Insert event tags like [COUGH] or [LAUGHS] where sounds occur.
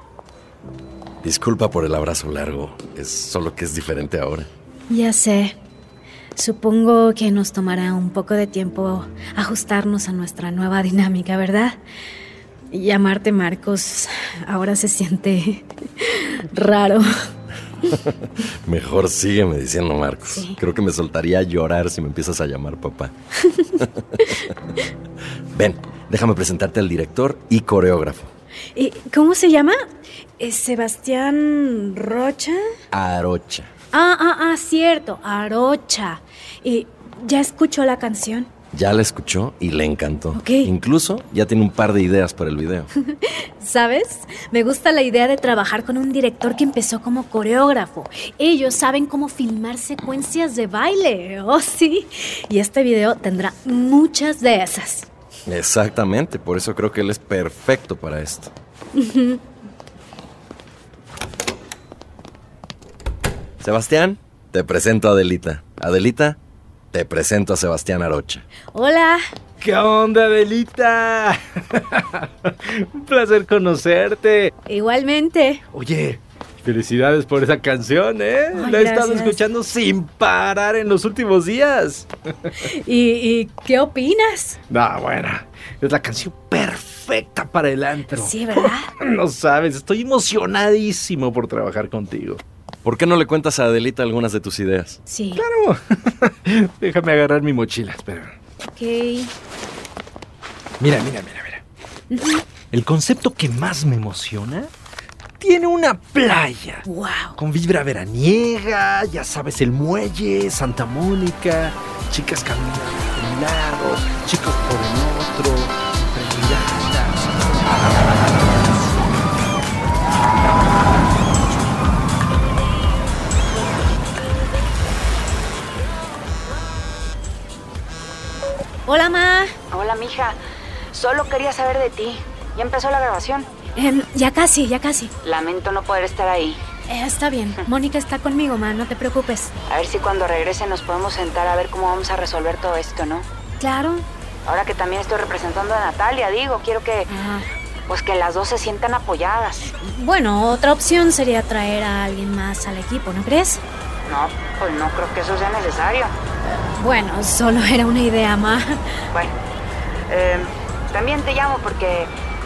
Disculpa por el abrazo largo. Es solo que es diferente ahora. Ya sé. Supongo que nos tomará un poco de tiempo ajustarnos a nuestra nueva dinámica, ¿verdad? Llamarte Marcos ahora se siente [LAUGHS] raro. [LAUGHS] Mejor sígueme diciendo Marcos. Creo que me soltaría a llorar si me empiezas a llamar papá. [LAUGHS] Ven, déjame presentarte al director y coreógrafo. ¿Y ¿Cómo se llama? ¿Es Sebastián Rocha? Arocha. Ah, ah, ah, cierto, Arocha. ¿Y ya escuchó la canción? Ya la escuchó y le encantó. Incluso ya tiene un par de ideas para el video. [LAUGHS] ¿Sabes? Me gusta la idea de trabajar con un director que empezó como coreógrafo. Ellos saben cómo filmar secuencias de baile. [LAUGHS] Oh, sí. Y este video tendrá muchas de esas. Exactamente, por eso creo que él es perfecto para esto. [LAUGHS] Sebastián, te presento a Adelita. Adelita, te presento a Sebastián Arocha. Hola. ¿Qué onda, Adelita? Un placer conocerte. Igualmente. Oye, felicidades por esa canción, ¿eh? Ay, La he estado escuchando sin parar en los últimos días. ¿Y, y qué opinas? No, bueno, es la canción perfecta para el antro. Sí, ¿verdad? [LAUGHS] No sabes, estoy emocionadísimo por trabajar contigo. ¿Por qué no le cuentas a Adelita algunas de tus ideas? Sí. Claro. [LAUGHS] Déjame agarrar mi mochila, espera. Ok. Mira, mira, mira, mira. El concepto que más me emociona tiene una playa. ¡Wow! Con vibra veraniega, ya sabes, el muelle, Santa Mónica, chicas caminando por un lado, chicos Hola, Ma. Hola, mija. Solo quería saber de ti. ¿Ya empezó la grabación? Em, ya casi, ya casi. Lamento no poder estar ahí. Eh, está bien. [LAUGHS] Mónica está conmigo, Ma. No te preocupes. A ver si cuando regrese nos podemos sentar a ver cómo vamos a resolver todo esto, ¿no? Claro. Ahora que también estoy representando a Natalia, digo, quiero que... Pues que las dos se sientan apoyadas. Bueno, otra opción sería traer a alguien más al equipo, ¿no crees? No, pues no creo que eso sea necesario. Bueno, solo era una idea, Ma. Bueno, eh, también te llamo porque